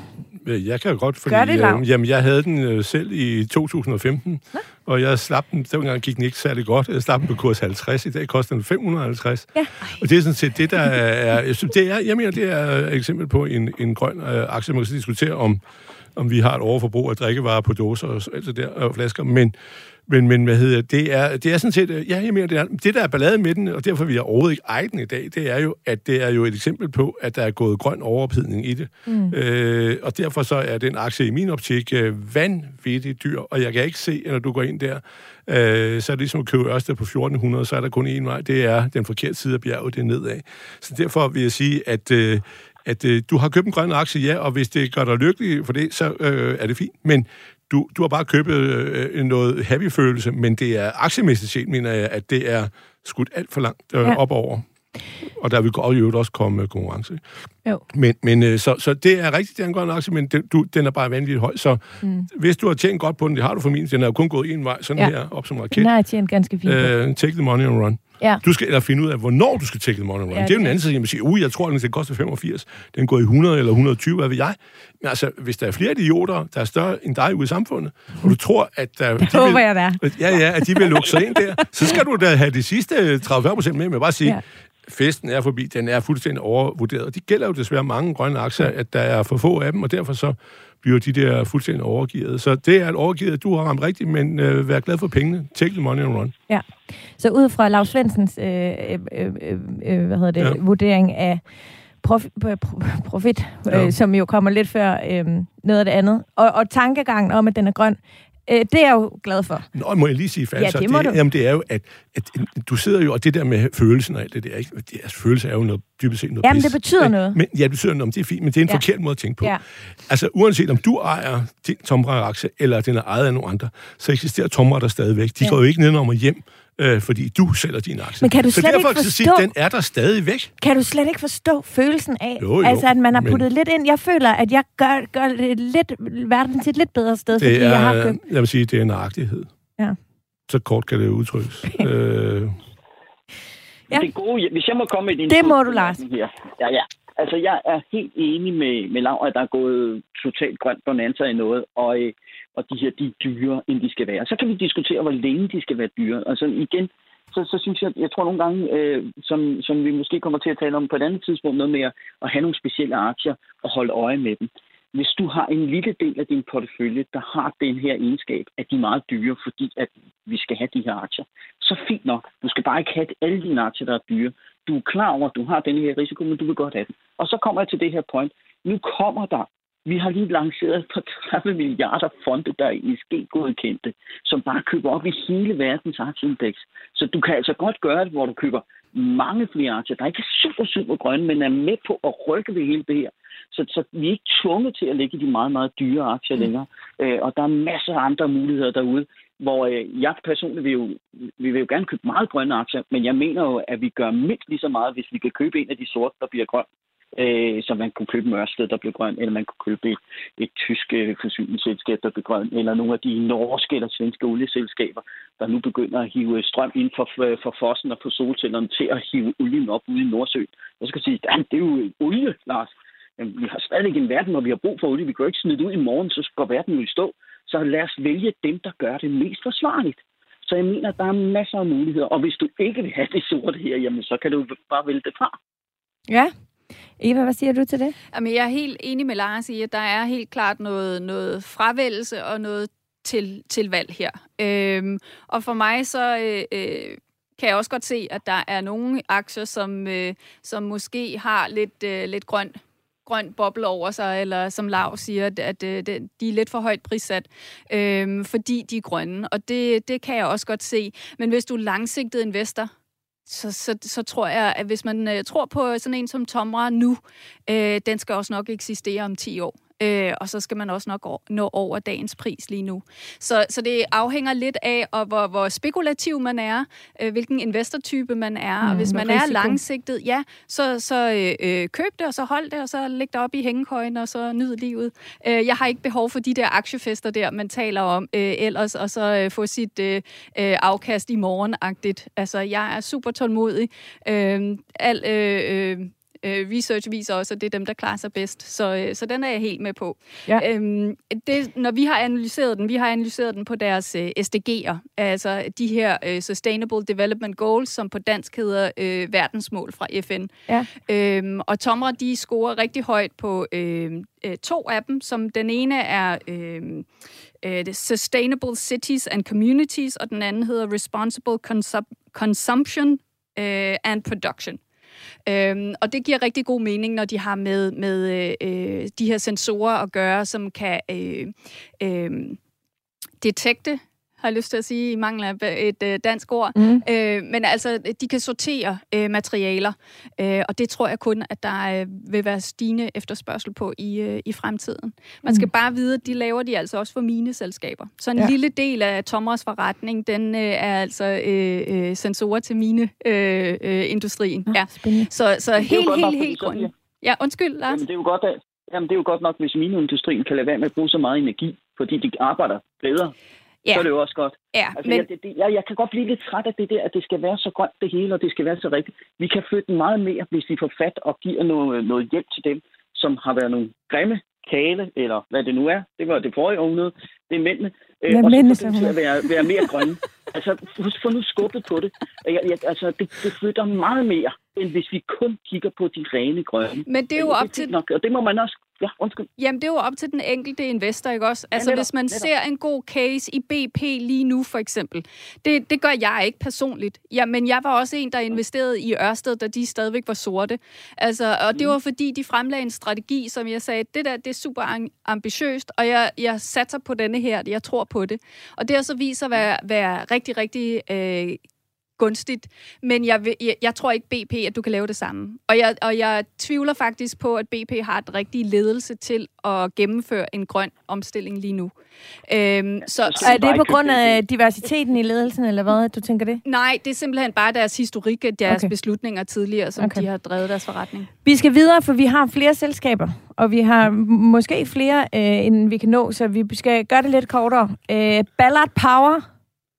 Jeg kan godt, fordi Gør det, øh, jamen, jeg havde den øh, selv i 2015, Nå? og jeg slap den, dengang gik den ikke særlig godt, jeg slap den på kurs 50, i dag koster den 550. Ja. Og det er sådan set det, der er, det er, jeg mener, det er et eksempel på en, en grøn øh, aktie, man kan diskutere om, om vi har et overforbrug af drikkevarer på dåser og alt det der, og flasker, men men, men hvad hedder det? Er, det er sådan set, ja, jeg mener, det, er, det der er balladen med den, og derfor vil jeg overhovedet ikke eje den i dag, det er jo, at det er jo et eksempel på, at der er gået grøn overophedning i det. Mm. Øh, og derfor så er den aktie i min optik øh, vanvittigt dyr, og jeg kan ikke se, at når du går ind der, øh, så er det ligesom at købe Ørsted på 1400, så er der kun én vej, det er den forkerte side af bjerget, det er nedad. Så derfor vil jeg sige, at øh, at øh, du har købt en grøn aktie, ja, og hvis det gør dig lykkelig for det, så øh, er det fint. Men du, du har bare købt øh, noget happy-følelse, men det er aktiemæssigt set, mener jeg, at det er skudt alt for langt øh, ja. op over. Og der vil godt i øvrigt også komme konkurrence. Jo. Men, men øh, så, så det er rigtigt, det er en grøn aktie, men den, du, den er bare vanvittigt høj. Så mm. hvis du har tjent godt på den, det har du for min, den er jo kun gået en vej, sådan ja. her, op som raket. Den har tjent ganske fint. Øh, take the money and run. Ja. Du skal eller finde ud af, hvornår du skal take the money run. Ja, det er jo en anden side, at man siger, ui, jeg tror, den skal koste 85. Den går i 100 eller 120, hvad ved jeg. Men altså, hvis der er flere idioter, der er større end dig ude i samfundet, og du tror, at der, det de håber vil, jeg, der. Ja, ja, at de vil lukke sig ind der, så skal du da have de sidste 30-40 procent med, men bare sige, ja festen er forbi, den er fuldstændig overvurderet. Og det gælder jo desværre mange grønne aktier, at der er for få af dem, og derfor så bliver de der fuldstændig overgivet. Så det er et overgivet, du har ramt rigtigt, men øh, vær glad for pengene. Take the money and run. Ja. Så ud fra Lars Svendsens øh, øh, øh, øh, hvad hedder det, ja. vurdering af profit, profit ja. øh, som jo kommer lidt før øh, noget af det andet, og, og tankegangen om, at den er grøn, Øh, det er jeg jo glad for. Nå, må jeg lige sige fast? Ja, det må det, du. Jamen, det er jo, at, at du sidder jo, og det der med følelsen og alt det der, ikke? Det, altså, følelse er jo noget, dybest set noget Jamen, det betyder noget. Men, ja, det betyder noget, det er fint, men det er en ja. forkert måde at tænke på. Ja. Altså, uanset om du ejer din tomra-aktie, eller den er ejet af nogle andre, så eksisterer tomra der stadigvæk. De ja. går jo ikke nedenom og hjem øh, fordi du sælger din aktie. Men kan du slet så derfor ikke forstå... Sige, den er der stadig væk. Kan du slet ikke forstå følelsen af, jo, jo, altså at man har puttet men... lidt ind. Jeg føler, at jeg gør, gør lidt, verden til et lidt bedre sted, det fordi er, jeg har købt... Jeg vil sige, det er en agtighed. Ja. Så kort kan det udtrykkes. øh... Ja. Det gode, hvis jeg må komme med din... Det må du, Lars. Her. Ja, ja. Altså, jeg er helt enig med, med Laura, at der er gået totalt grønt bonanza i noget, og, øh, og de her, de er dyre, end de skal være. Så kan vi diskutere, hvor længe de skal være dyre. Altså igen, så, så synes jeg, jeg tror nogle gange, øh, som, som vi måske kommer til at tale om på et andet tidspunkt, noget med at, at have nogle specielle aktier og holde øje med dem. Hvis du har en lille del af din portefølje, der har den her egenskab, at de er meget dyre, fordi at vi skal have de her aktier, så fint nok. Du skal bare ikke have alle dine aktier, der er dyre. Du er klar over, at du har den her risiko, men du vil godt have den. Og så kommer jeg til det her point. Nu kommer der vi har lige lanceret for 30 milliarder fonde, der er ESG-godkendte, som bare køber op i hele verdens aktieindeks. Så du kan altså godt gøre det, hvor du køber mange flere aktier, der ikke er super, super grønne, men er med på at rykke ved hele det her. Så, så vi er ikke tvunget til at lægge de meget, meget dyre aktier mm. længere. Øh, og der er masser af andre muligheder derude, hvor øh, jeg personligt vil jo, vi vil jo gerne købe meget grønne aktier, men jeg mener jo, at vi gør mindst lige så meget, hvis vi kan købe en af de sorte, der bliver grøn øh, så man kunne købe Mørsted, der blev grøn, eller man kunne købe et, et tysk øh, forsyningsselskab, der blev grøn, eller nogle af de norske eller svenske olieselskaber, der nu begynder at hive strøm ind for, for fossen og på solcellerne til at hive olien op ude i Nordsøen. Jeg skal sige, det er jo olie, Lars. Jamen, vi har stadig en verden, hvor vi har brug for olie. Vi kan jo ikke smide ud i morgen, så går verden jo i stå. Så lad os vælge dem, der gør det mest forsvarligt. Så jeg mener, at der er masser af muligheder. Og hvis du ikke vil have det sorte her, jamen, så kan du bare vælge det fra. Ja, Eva, hvad siger du til det? Jamen, jeg er helt enig med Lars i, at der er helt klart noget, noget fravælgelse og noget til, til valg her. Øhm, og for mig så øh, øh, kan jeg også godt se, at der er nogle aktier, som, øh, som måske har lidt, øh, lidt grøn grøn boble over sig, eller som Lav siger, at, at, øh, at de er lidt for højt prissat, øhm, fordi de er grønne. Og det, det kan jeg også godt se. Men hvis du er langsigtet investor, så, så, så tror jeg, at hvis man øh, tror på sådan en som Tomra nu, øh, den skal også nok eksistere om 10 år øh, og så skal man også nok nå over dagens pris lige nu. Så, så det afhænger lidt af, og hvor, hvor spekulativ man er, øh, hvilken investortype man er, mm, og hvis man risiko. er langsigtet, ja, så, så øh, øh, køb det, og så hold det, og så læg det op i hængekøjen, og så nyd livet. Øh, jeg har ikke behov for de der aktiefester der, man taler om øh, ellers, og så øh, få sit øh, øh afkast i morgen-agtigt. Altså, jeg er super tålmodig. Øh, al, øh, øh, øh, research viser også, at det er dem, der klarer sig bedst. Så, øh, så den er jeg helt med på. Ja. Øhm, det, når vi har analyseret den, vi har analyseret den på deres øh, SDG'er, altså de her øh, Sustainable Development Goals, som på dansk hedder øh, verdensmål fra FN. Ja. Øhm, og Tomra, de scorer rigtig højt på øh, øh, to af dem, som den ene er... Øh, uh, Sustainable Cities and Communities, og den anden hedder Responsible Consum- Consumption uh, and Production. Øhm, og det giver rigtig god mening, når de har med, med øh, øh de her sensorer at gøre, som kan øh, øh, detekte har lyst til at sige, i mangel af et øh, dansk ord. Mm. Øh, men altså, de kan sortere øh, materialer, øh, og det tror jeg kun, at der øh, vil være stigende efterspørgsel på i, øh, i fremtiden. Man skal mm. bare vide, at de laver de altså også for mine selskaber. Så en ja. lille del af Thomas forretning, den øh, er altså øh, øh, sensorer til mine øh, øh, industrien. Ja, ja. Så, så helt, helt, helt, helt grund. Ja, undskyld, Lars. Jamen, det er jo godt, at Jamen, det er jo godt nok, hvis mineindustrien kan lade være med at bruge så meget energi, fordi de arbejder bedre ja. så er det jo også godt. Ja, altså, men... jeg, det, jeg, jeg kan godt blive lidt træt af det der, at det skal være så grønt det hele, og det skal være så rigtigt. Vi kan flytte meget mere, hvis vi får fat og giver noget, noget hjælp til dem, som har været nogle grimme kale, eller hvad det nu er. Det var det forrige århundrede. Det er mændene. Øh, og så til at være, være mere grønne. altså, få nu skubbet på det. Jeg, jeg, altså, det, det flytter meget mere, end hvis vi kun kigger på de rene grønne. Men det er jo op til... Nok, og det må man også Ja, undskyld. Jamen, det er jo op til den enkelte investor, ikke også? Altså, ja, netop, hvis man netop. ser en god case i BP lige nu, for eksempel. Det, det gør jeg ikke personligt. Ja, men jeg var også en, der investerede i Ørsted, da de stadigvæk var sorte. Altså, og det mm. var fordi, de fremlagde en strategi, som jeg sagde, det der, det er super ambitiøst, og jeg, jeg satser på denne her, jeg tror på det. Og det har så vist sig at være, være rigtig, rigtig øh, gunstigt, men jeg, vil, jeg, jeg tror ikke BP, at du kan lave det samme. Og jeg, og jeg tvivler faktisk på, at BP har et rigtig ledelse til at gennemføre en grøn omstilling lige nu. Øhm, så, så er det på grund af diversiteten i ledelsen, eller hvad, du tænker det? Nej, det er simpelthen bare deres historik, deres okay. beslutninger tidligere, som okay. de har drevet deres forretning. Vi skal videre, for vi har flere selskaber, og vi har måske flere, øh, end vi kan nå, så vi skal gøre det lidt kortere. Øh, Ballard Power